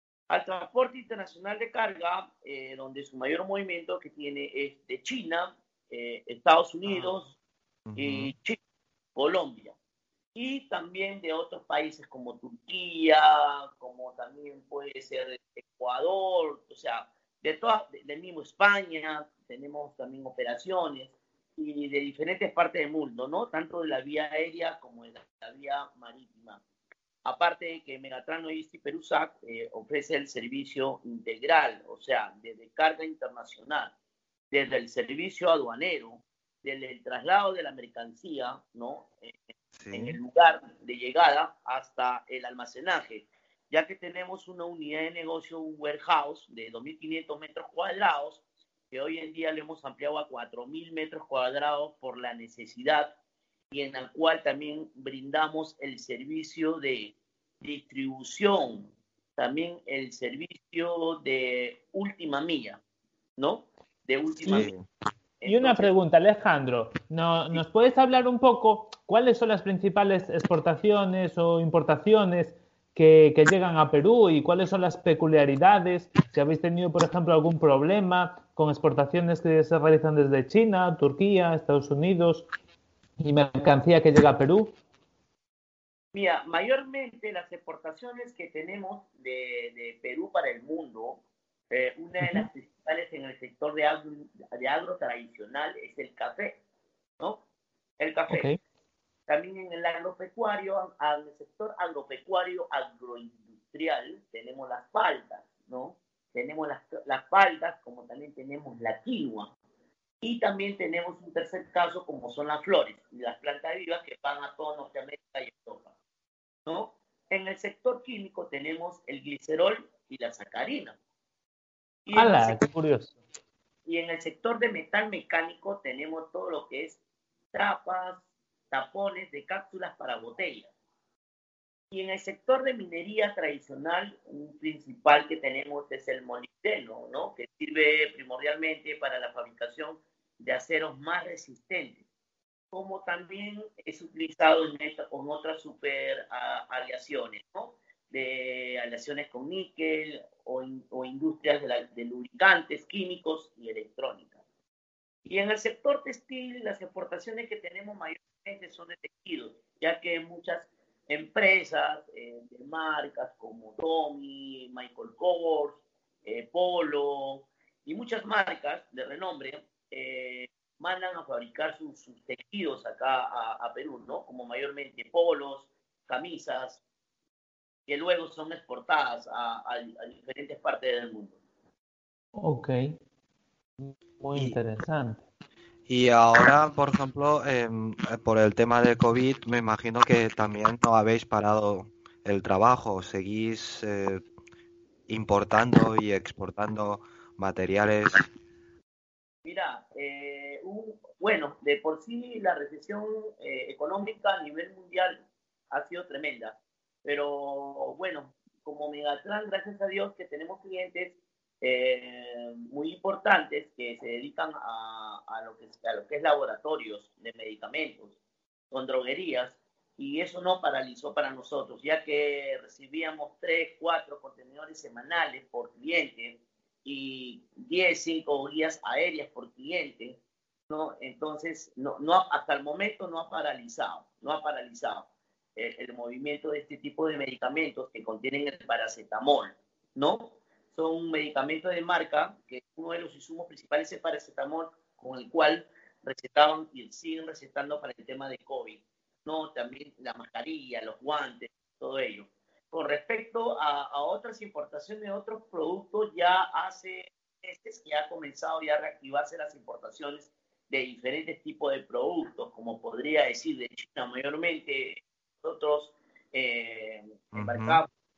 Al transporte internacional de carga, eh, donde su mayor movimiento que tiene es de China, eh, Estados Unidos, y Chile, Colombia. Y también de otros países como Turquía, como también puede ser Ecuador, o sea, de todas, del mismo España, tenemos también operaciones y de diferentes partes del mundo, ¿no? Tanto de la vía aérea como de la, vía marítima. Aparte de que Megatran y Perusac eh, ofrece el servicio integral, o sea, desde carga internacional, desde el servicio aduanero, del traslado de la mercancía, ¿no? Eh, en el lugar de llegada hasta el almacenaje, ya que tenemos una unidad de negocio, un warehouse de 2.500 metros cuadrados, que hoy en día le hemos ampliado a 4.000 metros cuadrados por la necesidad y en la cual también brindamos el servicio de distribución, también el servicio de última milla, ¿no? De última milla. Y una pregunta, Alejandro, ¿nos puedes hablar un poco cuáles son las principales exportaciones o importaciones que, llegan a Perú y cuáles son las peculiaridades? Si habéis tenido, por ejemplo, algún problema con exportaciones que se realizan desde China, Turquía, Estados Unidos y mercancía que llega a Perú. Mira, mayormente las exportaciones que tenemos de, Perú para el mundo, eh, una de las en el sector de agro, de agro tradicional es el café, ¿no? El café. También en el agropecuario, en el sector agropecuario agroindustrial, tenemos las paltas, ¿no? tenemos las, las faldas, como también tenemos la quinoa. Y también tenemos un tercer caso, como son las flores y las plantas vivas que van a toda Norteamérica y Europa. ¿no? En el sector químico tenemos el glicerol y la sacarina. Y ¡Hala! ¡Qué curioso! Y en el sector de metal mecánico tenemos todo lo que es tapas, tapones de cápsulas para botellas. Y en el sector de minería tradicional, un principal que tenemos es el molibdeno, ¿no? que sirve primordialmente para la fabricación de aceros más resistentes, como también es utilizado en, otras super aleaciones, ¿no? de aleaciones con níquel o, industrias de, de lubricantes químicos y electrónica. Y en el sector textil, las exportaciones que tenemos mayormente son de tejidos, ya que muchas empresas eh, de marcas como Tommy, Michael Kors, eh, Polo y muchas marcas de renombre eh, mandan a fabricar sus, tejidos acá a, Perú, ¿no? Como mayormente polos, camisas, que luego son exportadas a, a diferentes partes del mundo. Ok, muy interesante. Y ahora, por ejemplo, em, por el tema de COVID, me imagino que también no habéis parado el trabajo, seguís eh, importando y exportando materiales. Mira, eh, bueno, de por sí la recesión eh, económica a nivel mundial ha sido tremenda, pero bueno, como Megatran, gracias a Dios que tenemos clientes eh, muy importantes que se dedican a, a, lo que, a lo que es laboratorios de medicamentos, con droguerías, y eso no paralizó para nosotros, ya que recibíamos 3, 4 contenedores semanales por cliente y 10, 5 guías aéreas por cliente, ¿no? Entonces, no, no, hasta el momento no ha paralizado, no ha paralizado el, el movimiento de este tipo de medicamentos que contienen el paracetamol, ¿no? son medicamentos de marca, que uno de los insumos principales es paracetamol, con el cual recetaban y siguen recetando para el tema de COVID. ¿no? También la mascarilla, los guantes, todo ello. Con respecto a, a otras importaciones de otros productos, ya hace meses que ha comenzado ya a reactivarse las importaciones de diferentes tipos de productos, como podría decir de China mayormente, nosotros eh, embarcamos